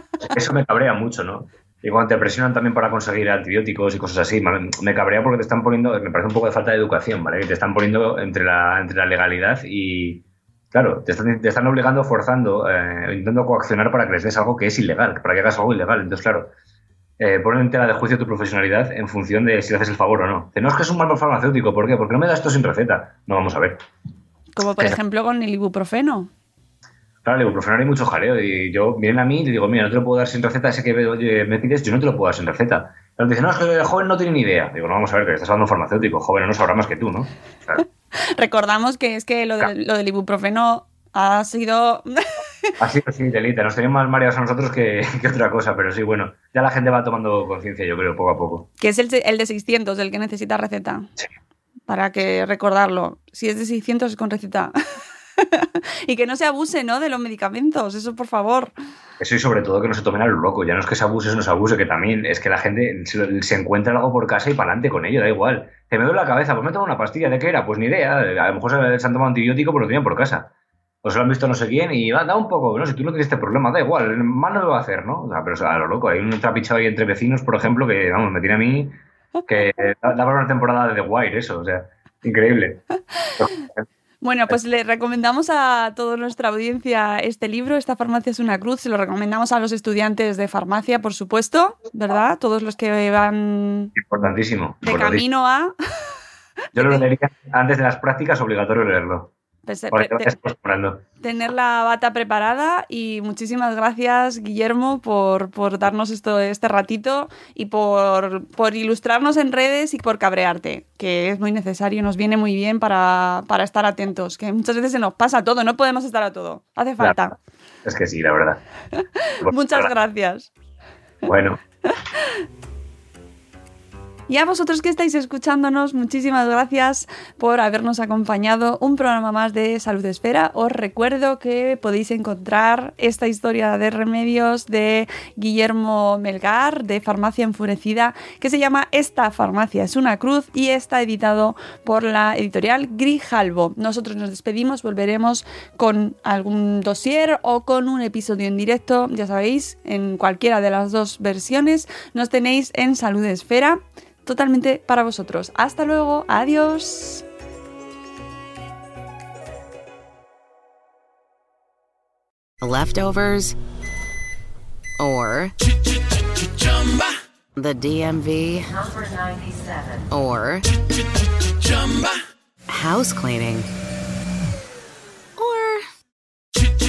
Eso me cabrea mucho, ¿no? Y cuando te presionan también para conseguir antibióticos y cosas así, me cabrea porque te están poniendo, me parece un poco de falta de educación, ¿vale? Que te están poniendo entre la, entre la legalidad y, claro, te están, te están obligando, forzando, eh, intentando coaccionar para que les des algo que es ilegal, para que hagas algo ilegal. Entonces, claro, eh, ponen en tela de juicio tu profesionalidad en función de si le haces el favor o no. Dice, no, es que es un mal farmacéutico, ¿por qué? Porque no me das esto sin receta. No, vamos a ver. Como por ejemplo con el ibuprofeno. Claro, el ibuprofeno hay mucho jaleo y yo, vienen a mí y le digo, mira, no te lo puedo dar sin receta, ese que oye, me pides, yo no te lo puedo dar sin receta. Pero dicen, no, es que el joven no tiene ni idea. Digo, no, vamos a ver, que estás hablando farmacéutico, joven no sabrá más que tú, ¿no? Claro. Recordamos que es que lo, Claro. lo del ibuprofeno ha sido Así que sí, delita, nos tenemos más mareados a nosotros que, que otra cosa, pero sí, bueno, ya la gente va tomando conciencia, yo creo, poco a poco. que es el, el de 600, el que necesita receta. Sí. Para que recordarlo. Si es de 600 es con receta. y que no se abuse, ¿no? De los medicamentos, eso por favor. Eso y sobre todo que no se tomen a lo loco, ya no es que se abuse o no se abuse, que también es que la gente se, encuentra algo por casa y para adelante con ello, da igual. Te me duele la cabeza, pues me tomo una pastilla, ¿de qué era? Pues ni idea, a lo mejor se, han tomado antibiótico pero lo tenían por casa. O se lo han visto no sé quién y va, da un poco, no, si tú no tienes este problema, da igual, mal no lo va a hacer, ¿no? O sea, pero o sea, a lo loco, hay un trapichado ahí entre vecinos, por ejemplo, que, vamos, me tiene a mí que da da para una temporada de The Wire, eso, o sea, increíble. Bueno, pues le recomendamos a toda nuestra audiencia este libro, Esta farmacia es una cruz. Se lo recomendamos a los estudiantes de farmacia, por supuesto, ¿verdad? Todos los que van Importantísimo. de importantísimo. camino a... Yo lo leería antes de las prácticas, obligatorio leerlo. Pues, te- te vayas acostumbrando. tener la bata preparada y muchísimas gracias Guillermo por, por darnos esto, este ratito y por, por ilustrarnos en redes y por cabrearte, que es muy necesario, nos viene muy bien para, para estar atentos, que muchas veces se nos pasa todo, no podemos estar a todo, hace falta. Es que sí, la verdad. Muchas gracias. Bueno, Y a vosotros que estáis escuchándonos, muchísimas gracias por habernos acompañado un programa más de Salud Esfera. Os recuerdo que podéis encontrar esta historia de remedios de Guillermo Melgar, de Farmacia Enfurecida, que se llama Esta farmacia es una cruz y está editado por la editorial Grijalvo. Nosotros nos despedimos, volveremos con algún dossier o con un episodio en directo, ya sabéis, en cualquiera de las dos versiones. Nos tenéis en Salud Esfera totalmente para vosotros. Hasta luego, adiós. Leftovers or the DMV or house cleaning